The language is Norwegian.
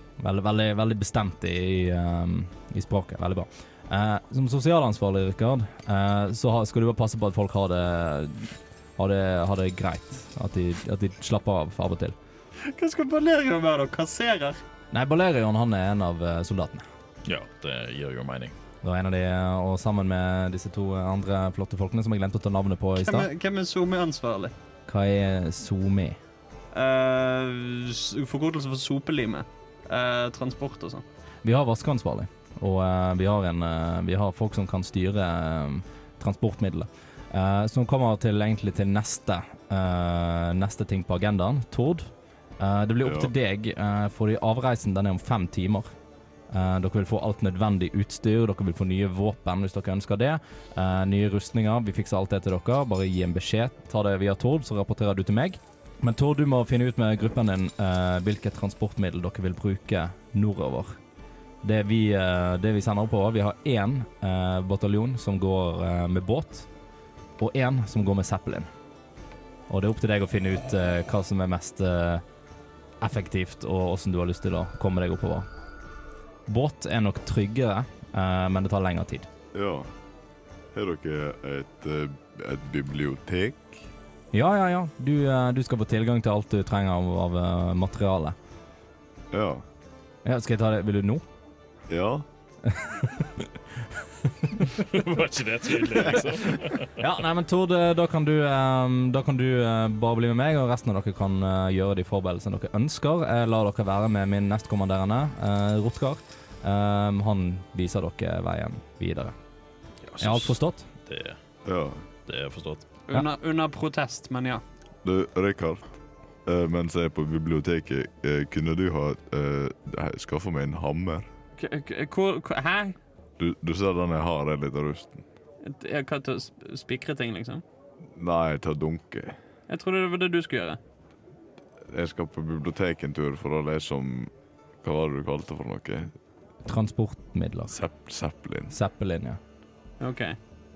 Veldig, veldig, veldig bestemt i, ehm, i språket. Veldig bra. Eh, som sosialansvarlig, Rikard, eh, så har- skal du bare passe på at folk har det, har det, har det greit. At de, at de slapper av av og til. Hva skal Balerian være, da? Kasserer? Nei, Balerion han er en av eh, soldatene. Ja, det gir jo mening. Det var en av de, eh, og sammen med disse to andre flotte folkene som jeg glemte å ta navnet på i Hvem stad. er, hvem er SoMe-ansvarlig? Hva er Somi? Eh, s- forkortelse for sopelime. Eh, transport og sånn. Vi har vaskeansvarlig, og eh, vi, har en, eh, vi har folk som kan styre eh, transportmidler. Eh, som kommer til, egentlig til neste, eh, neste ting på agendaen, Tord. Eh, det blir opp Ja. til deg, eh, for i avreisen den er om fem timer. Eh, dere vil få alt nødvendig utstyr, dere vil få nye våpen hvis dere ønsker det. Eh, nye rustninger. Vi fikser alt det til dere. Bare gi en beskjed. Ta det via Tord, så rapporterer du til meg. Men Tord, du må finne ut med gruppen din eh, hvilket transportmiddel dere vil bruke nordover. Det vi, eh, det vi sender oppover Vi har én eh, bataljon som går eh, med båt, og én som går med Zeppelin. Og det er opp til deg å finne ut eh, hva som er mest eh, effektivt, og åssen du har lyst til å komme deg oppover. Båt er nok tryggere, eh, men det tar lengre tid. Ja. Har dere et, eh, et bibliotek? Ja, ja, ja. Du, eh, du skal få tilgang til alt du trenger av, av eh, materiale. Ja. Ja, skal jeg ta det Vil du nå? Ja. Var ikke det tydelig, liksom? Ja, nei, men Tord, eh, da kan du, eh, da kan du eh, bare bli med meg, og resten av dere kan eh, gjøre de forberedelsene dere ønsker. Jeg lar dere være med min nestkommanderende, eh, Rotgar. Eh, han viser dere veien videre. Er alt forstått? Det, ja. det er forstått. Under, under protest, men ja. Du, Rikard. eh, mens jeg er på biblioteket, eh, kunne du ha uh, skaffa meg en hammer? K k hvor, hvor, hæ? Du, du ser den jeg har, er litt av rusten. Jeg kan til å sp- spikre ting, liksom? Nei, ta dunke. Jeg trodde det var det du skulle gjøre. Jeg skal på biblioteket en tur for å lese om Hva var det du kalte det for noe? Transportmidler. Zepp- Zeppelin. Zeppelin, ja. Ok,